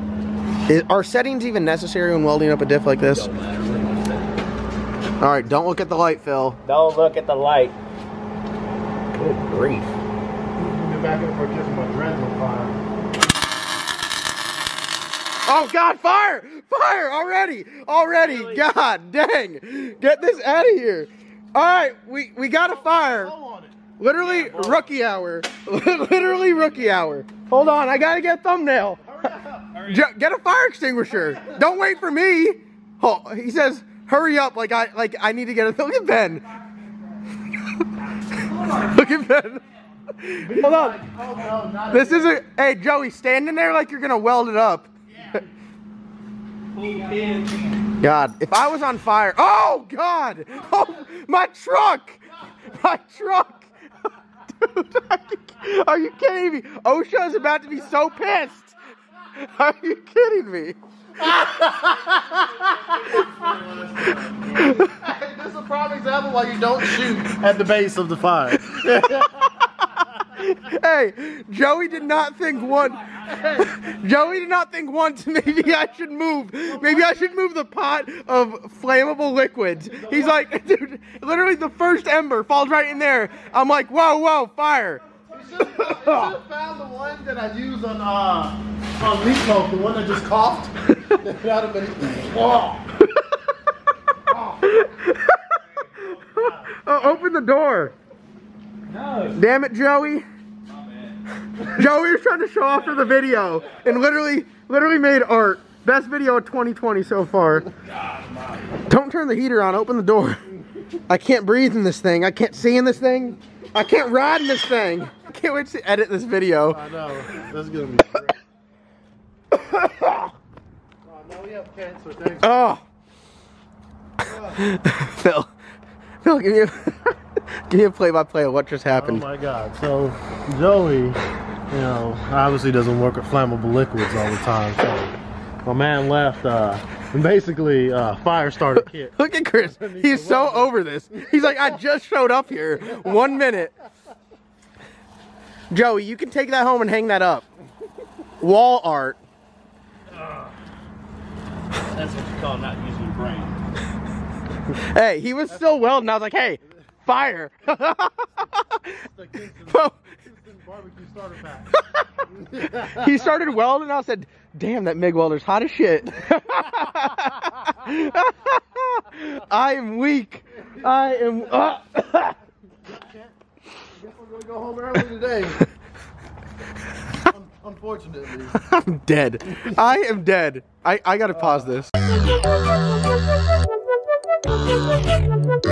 Is, are settings even necessary when welding up a diff like this? All right, don't look at the light, Phil. Don't look at the light. Good grief. Get back in for kissing my dreads on fire. Oh God, fire! Fire already! Already! God dang! Get this out of here! All right, we we got a fire. Literally rookie hour. Literally rookie hour. Hold on, I gotta get a thumbnail. Get a fire extinguisher. Don't wait for me. Oh, he says, "Hurry up!" Like I like I need to get a. Look at Ben. Look at Ben. Hold on. Oh This is a. Hey Joey, stand in there like you're gonna weld it up. God, if I was on fire. Oh God! Oh, my truck! My truck! Dude, are you, are you kidding me? OSHA is about to be so pissed. Are you kidding me? This is a prime example why you don't shoot at the base of the fire. Hey, Joey did not think one. Joey did not think once maybe I should move. Maybe I should move the pot of flammable liquids. He's like, dude, literally the first ember falls right in there. I'm like, whoa, whoa, fire. You should have found the one that I used on uh on Meatloaf, the one that just coughed. that would have been. Whoa. Oh, open the door. No. Damn it, Joey. Joey was trying to show off for the video and literally, literally made art. Best video of 2020 so far. Don't turn the heater on. Open the door. I can't breathe in this thing. I can't see in this thing. I can't ride in this thing. I can't wait to edit this video. I know. That's gonna be great. oh, no, we have cancer. Thanks. Oh. Phil. Phil, give me a, give me a play-by-play of what just happened. Oh happened. my God. So Joey, you know, obviously doesn't work with flammable liquids all the time. So my man left uh and basically uh fire starter kit. Look at Chris. He's so over this. He's like, I just showed up here. One minute. Joey, you can take that home and hang that up. Wall art. That's what you call not using your brain. Hey, he was still welding. I was like, hey, fire. Bro, Kingsford barbecue starter pack. he started welding. I said, damn, that MIG welder's hot as shit. I am weak. I am. uh, Guess we're gonna go home early today. Unfortunately. I'm dead. I am dead. I, I gotta pause this.